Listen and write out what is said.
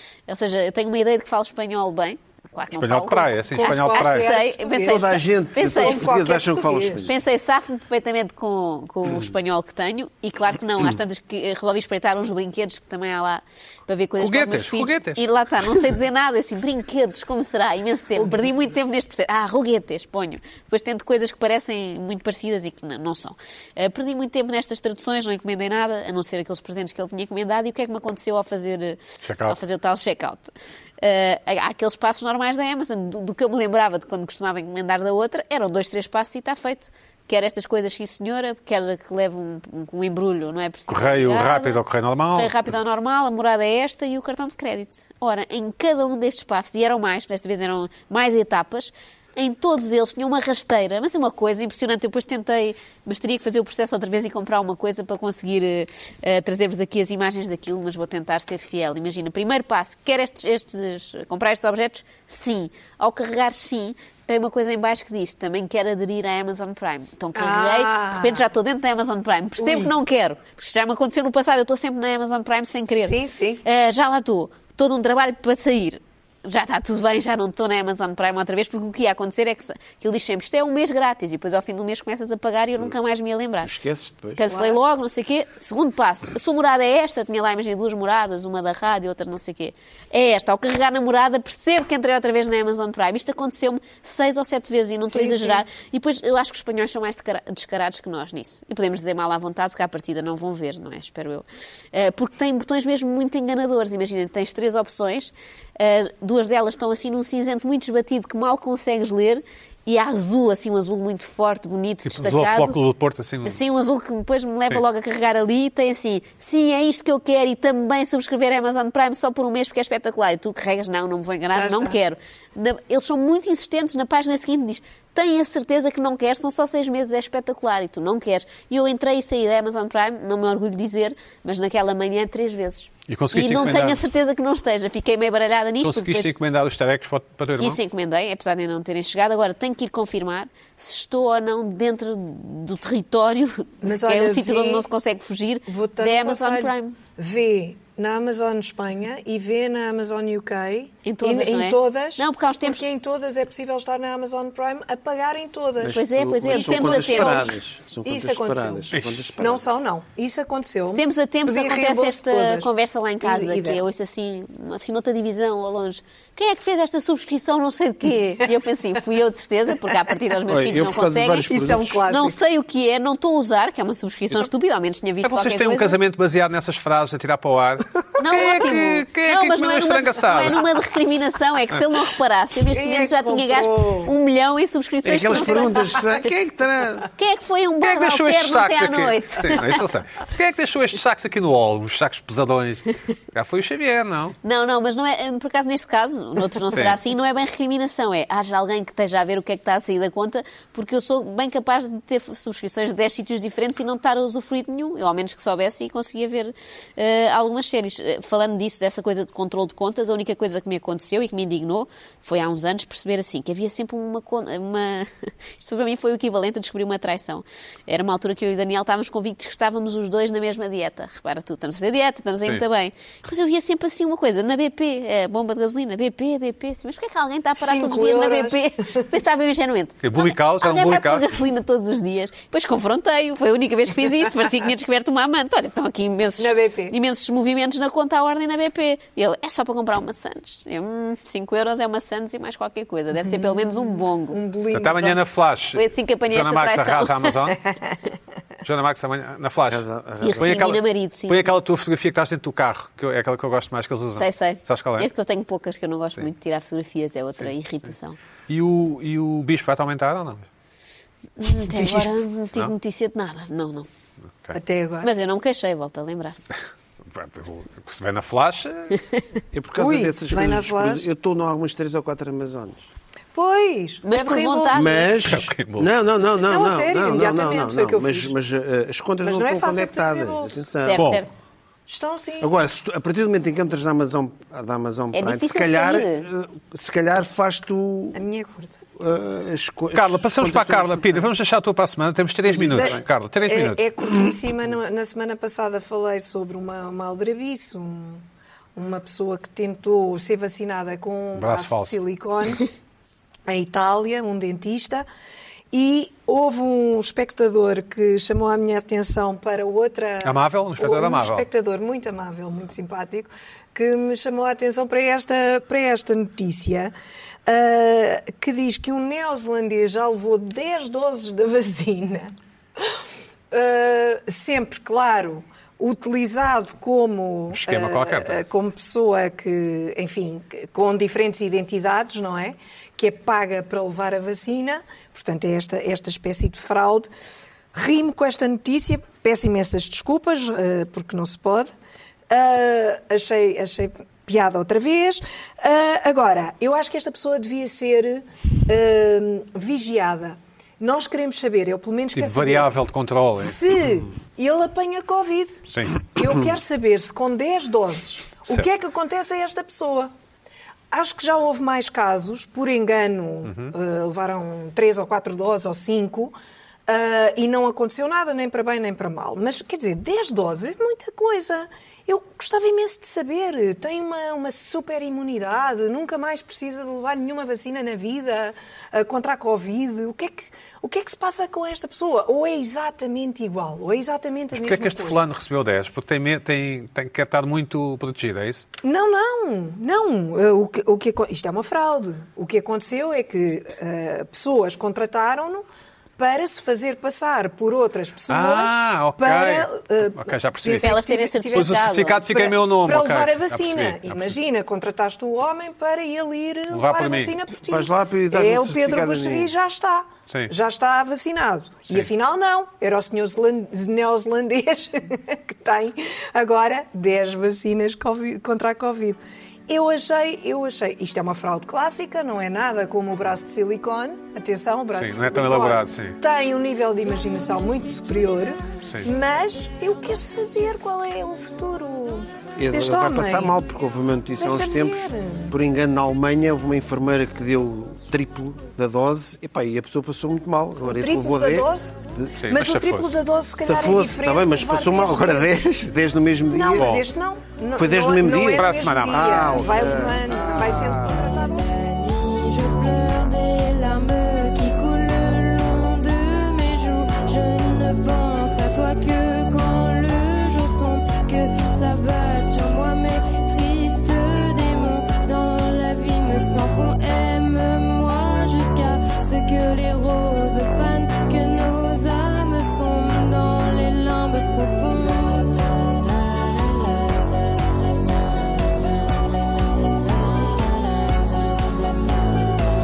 ou seja, eu tenho uma ideia de que falo espanhol bem. Claro que não Espanhol falo. praia, sim, com- espanhol com- praia. Pensei, Português. pensei, Toda a gente, todos pensei, os portugueses qualquer acham que falam português. espanhol. Pensei, safo-me perfeitamente com, com o espanhol que tenho e claro que não, às tantas que eh, resolvi espreitar uns brinquedos que também há lá para ver coisas para os meus Foguetes, filhos. foguetes. E lá está, não sei dizer nada, assim, brinquedos, como será? Imenso tempo, perdi muito tempo neste processo. Ah, roguetes, ponho. Depois tento coisas que parecem muito parecidas e que n- não são. Eh, perdi muito tempo nestas traduções, não encomendei nada, a não ser aqueles presentes que ele tinha encomendado e o que é que me aconteceu ao fazer, eh, Check-out. ao fazer o tal check-out? Eh, há aqueles passos normais da Amazon, do, do que eu me lembrava de quando costumava encomendar da outra, eram dois, três passos e está feito. Quer estas coisas, sim senhora, quer que leve um, um- um embrulho, não é preciso. Correio nada. rápido ou correio normal? Correio rápido ao normal, a morada é esta e o cartão de crédito. Ora, em cada um destes passos, e eram mais, desta vez eram mais etapas, em todos eles tinha uma rasteira, mas é uma coisa impressionante. Eu depois tentei, mas teria que fazer o processo outra vez e comprar uma coisa para conseguir eh, eh, trazer-vos aqui as imagens daquilo, mas vou tentar ser fiel. Imagina, primeiro passo, quer estes, estes- comprar estes objetos? Sim. Ao carregar sim, tem uma coisa em baixo que diz, também quer aderir à Amazon Prime. Então carreguei, Ah. de repente já estou dentro da Amazon Prime. Percebo Ui. que não quero, porque já me aconteceu no passado, eu estou sempre na Amazon Prime sem querer. Sim, sim. Eh, já lá estou, todo um trabalho para sair. Já está tudo bem, já não estou na Amazon Prime outra vez, porque o que ia acontecer é que, se- que ele diz sempre, isto é um mês grátis, e depois ao fim do mês começas a pagar e Hum. eu nunca mais me ia lembrar. Esqueces depois. Cancelei logo, não sei o quê. Segundo passo, a sua morada é esta. Tinha lá, imagina, duas moradas, uma da rádio, outra não sei o quê. É esta. Ao carregar na morada, percebo que entrei outra vez na Amazon Prime. Isto aconteceu-me seis ou sete vezes e não estou a Sim, exagerar. E depois, eu acho que os espanhóis são mais descara- descarados que nós nisso. E podemos dizer mal à vontade, porque à partida não vão ver, não é? Espero eu. Eh, Porque têm botões mesmo muito enganadores. Imagina, tens três opções. eh, Duas delas estão assim num cinzento muito esbatido que mal consegues ler e há azul, assim, um azul muito forte, bonito, Tipo, usou o destacado. flóculo do Porto, assim. um- Assim, um azul que depois me leva Sim. logo a carregar ali e tem assim, sim, é isto que eu quero e também subscrever a Amazon Prime só por um mês porque é espetacular. E tu carregas, não, não me vou enganar, Lá não está. quero. Na- Eles são muito insistentes, na página seguinte diz, tenho a certeza que não queres, são só seis meses, é espetacular e tu não queres. E eu entrei e saí da Amazon Prime, não me orgulho de dizer, mas naquela manhã três vezes. E conseguiste não encomendar? tenho a certeza que não esteja, fiquei meio baralhada nisto. porque Conseguiste depois- assim, encomendar os tarecos para, para o teu irmão? isso encomendei, apesar de ainda não terem chegado. Agora tenho que ir confirmar se estou ou não dentro do território, Mas que é olha, o sítio vi- onde não se consegue fugir, Vou da dar um Amazon conselho. Prime. Vê na Amazon Espanha e vê na Amazon UK. Em todas, E- não em é? todas, Não, porque há uns tempos- em todas é possível estar na Amazon Prime a pagar em todas. Pois é, pois é, Mas são contas sempre a tempo. separadas. São contas Isso aconteceu. separadas. São contas separadas. Não são, não. Isso aconteceu. Temos a tempos, Pedi acontece reembolso esta de todas. conversa lá em casa, E- e que eu deram. ouço assim, assim noutra divisão, ao longe. Quem é que fez esta subscrição, não sei de quê? E eu pensei, fui eu de certeza, porque a partir dos meus Olha, filhos eu não por causa de conseguem. vários Isso é um produtos- clássico. Não sei o que é, não estou a usar, que é uma subscrição estúpida, ao menos tinha visto Mas vocês qualquer têm um coisa. casamento baseado nessas frases a tirar para o ar. Não, Quem é ótimo. que- quem é não, que mas não comeu é, as numa, frango assado? não é numa de recriminação, é que se ele não reparasse, eu neste Quem é momento já que tinha gasto comprou? um milhão em subscrições. É aquelas que não sei. perguntas. será- Quem é que terá? Quem é que foi a um Quem é bar que de deixou estes alterno sacos até à aqui? noite? Sim, não, isso eu sei. Quem é que deixou estes sacos aqui no hall? Os sacos pesadões? Já foi o Xavier, não? Não, não, mas não é, por acaso neste caso, noutros não será Sim. assim, não é bem recriminação, é haja alguém que esteja a ver o que é que está a sair da conta, porque eu sou bem capaz de ter subscrições de 10 sítios diferentes e não estar a usufruir de nenhum, eu ao menos que soubesse e conseguia ver eh, algumas séries. Eh, Falando disso, dessa coisa de controle de contas, a única coisa que me aconteceu e que me indignou foi há uns anos perceber assim, que havia sempre uma... con- uma... Isto para mim foi o equivalente a descobrir uma traição. Era uma altura que eu e o Daniel estávamos convictos que estávamos os dois na mesma dieta. Repara tu, estamos a fazer dieta, estamos a ir Sim. muito bem bem. Mas eu via sempre assim uma coisa, na BP, eh, bomba de gasolina, BP, BP, assim, mas porquê é que alguém está a parar Cinco todos os dias na euros. BP? Pensava eu ingenuamente. Que bully cows, era um alguém bully vai pôr cow. gasolina todos os dias. Depois confrontei-o, foi a única vez que fiz isto, parecia que tinha descoberto uma amante. Olha, estão aqui imensos, Na BP. imensos movimentos na conta à ordem na BP. Ele, é só para comprar uma Santos. Eu, hum, 5 euros é uma Santos e mais qualquer cocoisa, deve ser pelo menos um bongo. Um bolinho. Até tá amanhã na Flash. Foi assim que apanhei Joana esta Marques traição. arrasa a Amazon. Joana Marques amanhã na Flash. Arrasa- arrasa. E recrimina marido, sim, põe sim. aquela tua fotografia que estás dentro do carro, que eu- é aquela que eu gosto mais que eles usam. Sei, sei. Sabes qual é? que eu tenho poucas, que eu não gosto muito de tirar fotografias, é outra irritação. E o, e o bicho vai-te aumentar ou não? Até agora não tive notícia de nada. Não, não. Até agora. Mas eu não me queixei, volto a lembrar. Se vem na Flash, eh, Eu por causa Ui, dessas se vai coisas. na dos produtos, voz. Eu estou em algumas três ou quatro Amazonas. Pois. Mas é de por reembolso. vontade. Mas. Ok, bom. Não, não, não, não. Não, a não, sério, não, não, imediatamente não, não, foi o que eu mas, fiz. mas, eh, as contas Mas não, não é estão fácil ter conectadas. reembolso. Atenção. Certo, Bom. certo. Estão sim. Agora, se tu- a partir do momento em que entras na Amazon, da Amazon É Prime, se difícil calhar, sair. eh, se calhar faz tu A minha é curta. eh, as coisas. Carla, passamos para a Carla Pina. Vamos deixar a tua para a semana. Temos três minutos. Carla, três é, minutos. É curtíssima. Na na semana passada falei sobre uma, uma aldrabice, um- uma pessoa que tentou ser vacinada com um Braço braço, falso. de silicone em Itália, um dentista. E houve um espectador que chamou a minha atenção para outra. Amável? Um espectador um amável. espectador muito amável, muito simpático, que me chamou a atenção para esta, para esta notícia, ah, que diz que um neozelandês já levou 10 doses da vacina. Uh, sempre, claro, utilizado como, Um esquema uh, qualquer, é? uh, parece. como pessoa que, enfim, que- com diferentes identidades, não é? Que é paga para levar a vacina, portanto, é esta, esta espécie de fraude. Rimo com esta notícia, peço imensas desculpas, uh, porque não se pode. Uh, achei, achei piada outra vez. Uh, agora, eu acho que esta pessoa devia ser uh, vigiada. Nós queremos saber, eu pelo menos Tipo quero saber variável de controle. se ele apanha Covid. Sim. Eu quero saber se com 10 doses, Certo. o que é que acontece a esta pessoa? Acho que já houve mais casos, por engano, Uhum. eh, levaram 3 ou 4 doses ou 5, e não aconteceu nada, nem para bem nem para mal. Mas, quer dizer, 10 doses é muita coisa. Eu gostava imenso de saber. Tem uma, uma super imunidade, nunca mais precisa de levar nenhuma vacina na vida eh, contra a Covid. O que, é que, o que é que se passa com esta pessoa? Ou é exatamente igual, ou é exatamente a mesma Porquê é que este coisa. fulano recebeu 10? Porque tem, me- tem, tem, quer estar muito protegido, é isso? Não, não, não. Eh, O que, o que, acon- isto é uma fraude. O que aconteceu é que eh, pessoas contrataram-no para se fazer passar por outras pessoas Ah, ok. para eh, Ok, já percebi. tivessem- Elas terem tivessem- O certificado fica em para- meu nome. Para ok. levar a Já percebi, vacina. já percebi. Imagina, contrataste um homem para ele ir levar, por a mim. vacina por ti. Vais lá e dás-me é o o Pedro certificado a mim. Buxeri já está. Sim. Já está vacinado. E afinal não. Era o senhor zelan- neozelandês que tem agora 10 vacinas covi- contra a Covid. Eu achei, eu achei, isto é uma fraude clássica, não é nada como o braço de silicone. Atenção, o braço Sim, de não é tão silicone elaborado, sim. tem um nível de imaginação muito superior, Sim. mas eu quero saber qual é o futuro Ele deste É, vai homem. passar mal, porque houve uma notícia há uns Deixa-me tempos, ver. por engano, na Alemanha, houve uma enfermeira que deu triplo da dose Epá, e a pessoa passou muito mal. Agora, esse é levou triplo a da 10. dose? de- Sim, mas mas o triplo safou-se. da 12 se calhar Se é fosse, diferente. está bem, mas levar passou mal. 10 Agora vezes. 10, 10 no mesmo dia. Não, mas Bom. este não. não Foi 10 não, no mesmo não dia? É Para a mesmo semana. dia. Ah, ok. vai levando, vai sendo contratado. nuit, je pleure des larmes qui coulent le long de mes joues. Je ne pense à toi que quand le jour sombre, que s'abattent sur moi mes tristes démons. Dans la vie me s'enfont, aime-moi jusqu'à ce que